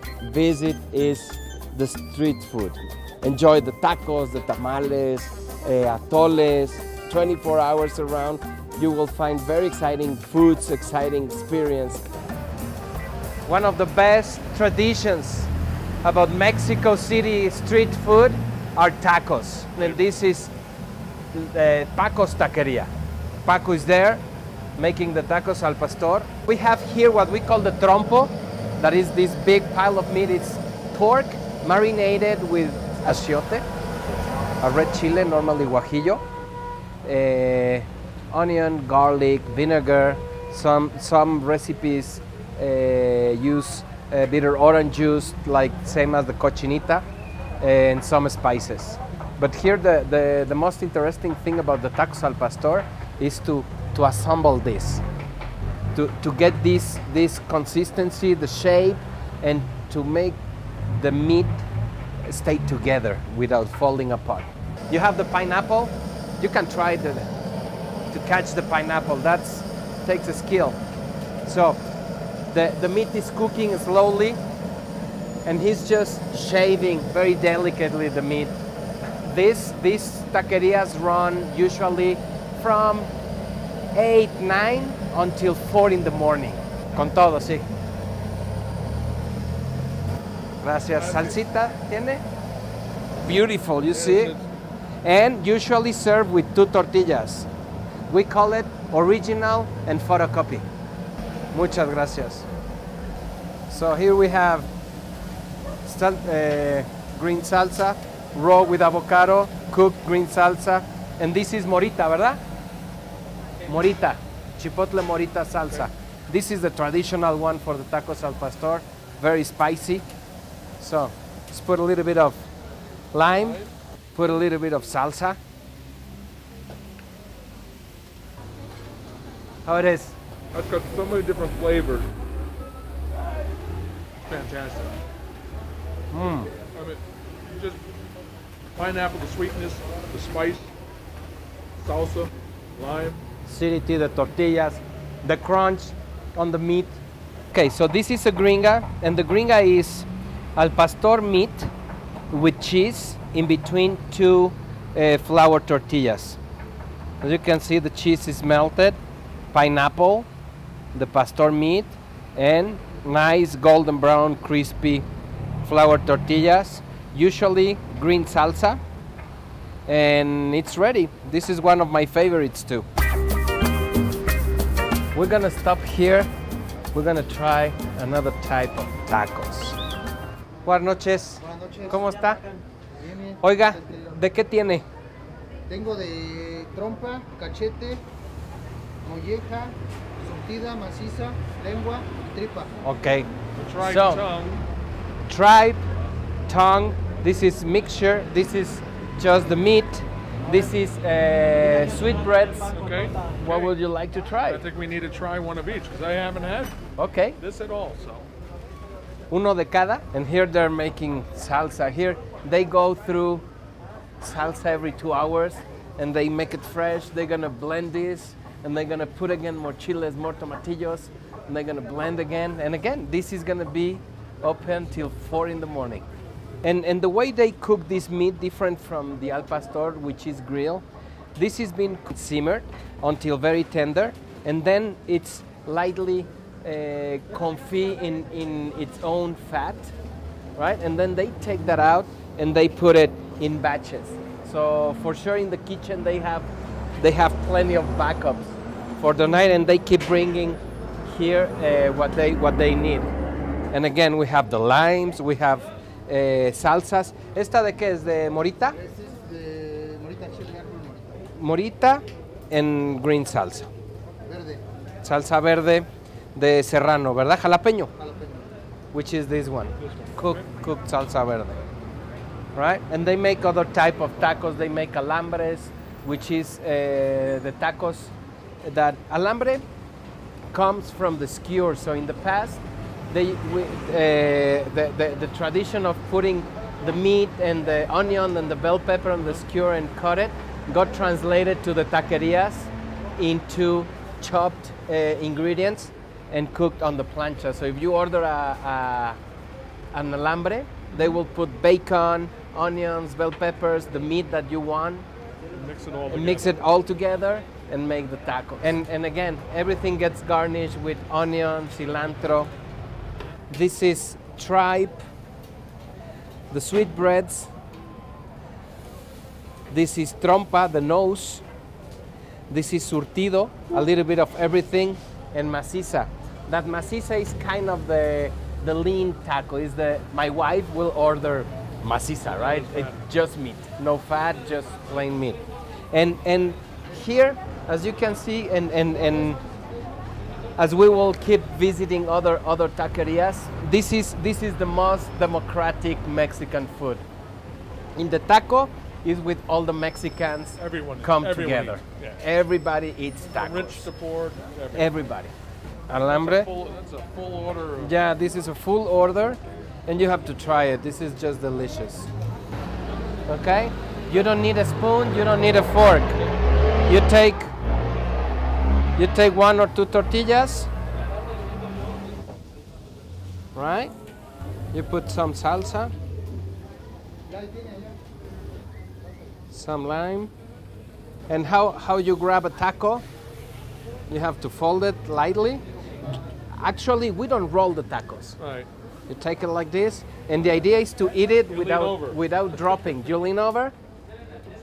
visit is the street food. Enjoy the tacos, the tamales, uh, atoles, 24 hours around. You will find very exciting foods, exciting experience. One of the best traditions about Mexico City street food are tacos. And this is uh, Paco's Taqueria. Paco is there making the tacos al pastor. We have here what we call the trompo, that is this big pile of meat. It's pork marinated with achiote, a red chile, normally guajillo, uh, onion, garlic, vinegar. Some, some recipes uh, use uh, bitter orange juice, like same as the cochinita, and some spices. But here the, the, the most interesting thing about the tacos al pastor is to, to assemble this, to, to get this, this consistency, the shape, and to make the meat stay together without falling apart. You have the pineapple, you can try to, to catch the pineapple, that takes a skill. So the, the meat is cooking slowly and he's just shaving very delicately the meat. This, these taquerias run usually from 8, 9 until 4 in the morning. Con todo, sí. Gracias. Salsita tiene? Beautiful, you see? And usually served with two tortillas. We call it original and photocopy. Muchas gracias. So here we have sal uh, green salsa, raw with avocado, cooked green salsa, and this is morita, ¿verdad? Morita, chipotle morita salsa. This is the traditional one for the tacos al pastor, very spicy. So let's put a little bit of lime, put a little bit of salsa. How it is? It's got so many different flavors. Fantastic. Mm. I mean, just pineapple, the sweetness, the spice, salsa, lime. Acidity, the tortillas, the crunch on the meat. Okay, so this is a gringa, and the gringa is al pastor meat with cheese in between two uh, flour tortillas. As you can see, the cheese is melted, pineapple, the pastor meat, and nice golden brown, crispy flour tortillas, usually green salsa, and it's ready. This is one of my favorites too. We're gonna stop here. We're gonna try another type of tacos. Buenas noches. Buenas noches. ¿Cómo está? Bien, bien. Oiga, ¿de qué tiene? Tengo de trompa, cachete, molleja, surtida, maciza, lengua y tripa. Okay. Tried So- tongue. Tripe, tongue. This is mixture. This is just the meat. This is uh, sweetbreads. Okay. What okay. would you like to try? I think we need to try one of each because I haven't had Okay. this at all. So Uno de cada. And here they're making salsa. Here they go through salsa every two hours and they make it fresh. They're gonna blend this and they're gonna put again more chiles, more tomatillos, and they're gonna blend again. And again, this is gonna be open till four in the morning. And, and the way they cook this meat different from the al pastor, which is grilled. this has been simmered until very tender, and then it's lightly uh, confit in, in its own fat, right? And then they take that out and they put it in batches. So for sure in the kitchen they have they have plenty of backups for the night, and they keep bringing here uh, what they what they need. And again, we have the limes, we have uh, salsas. ¿Esta de qué es? ¿De morita? Es de morita chile morita Morita and green salsa. verde, Salsa verde de serrano, ¿verdad? Jalapeño. jalapeño. which is this one, cooked, cooked salsa verde, right? And they make other type of tacos. They make alambres, which is uh, the tacos that alambre comes from the skewer. So in the past, they we, uh, the, the the tradition of putting the meat and the onion and the bell pepper on the skewer and cut it got translated to the taquerias into chopped uh, ingredients and cooked on the plancha. So if you order a, a an alambre, they will put bacon, onions, bell peppers, the meat that you want, Mix it all together. mix it all together and make the taco. And, and again, everything gets garnished with onion, cilantro. This is tripe, the sweetbreads. This is trompa, the nose. This is surtido, a little bit of everything, and maciza. That maciza is kind of the the lean taco. Is the my wife will order maciza, right? It's just meat, no fat, just plain meat. And and here, as you can see, and and and as we will keep visiting other other taquerias, this is this is the most democratic Mexican food. In the taco is with all the Mexicans Everyone- come everyone together. eats, yeah. Everybody eats The tacos. Rich, the poor, everything. Everybody. That's a Alambre. full, that's a full order of Yeah, this is a full order, and you have to try it. This is just delicious. Okay? You don't need a spoon. You don't need a fork. You take. You take one or two tortillas. Right? You put some salsa. Some lime. And how, how you grab a taco? You have to fold it lightly. Actually, we don't roll the tacos. Right. You take it like this, and the idea is to eat it lean without without dropping. You lean over.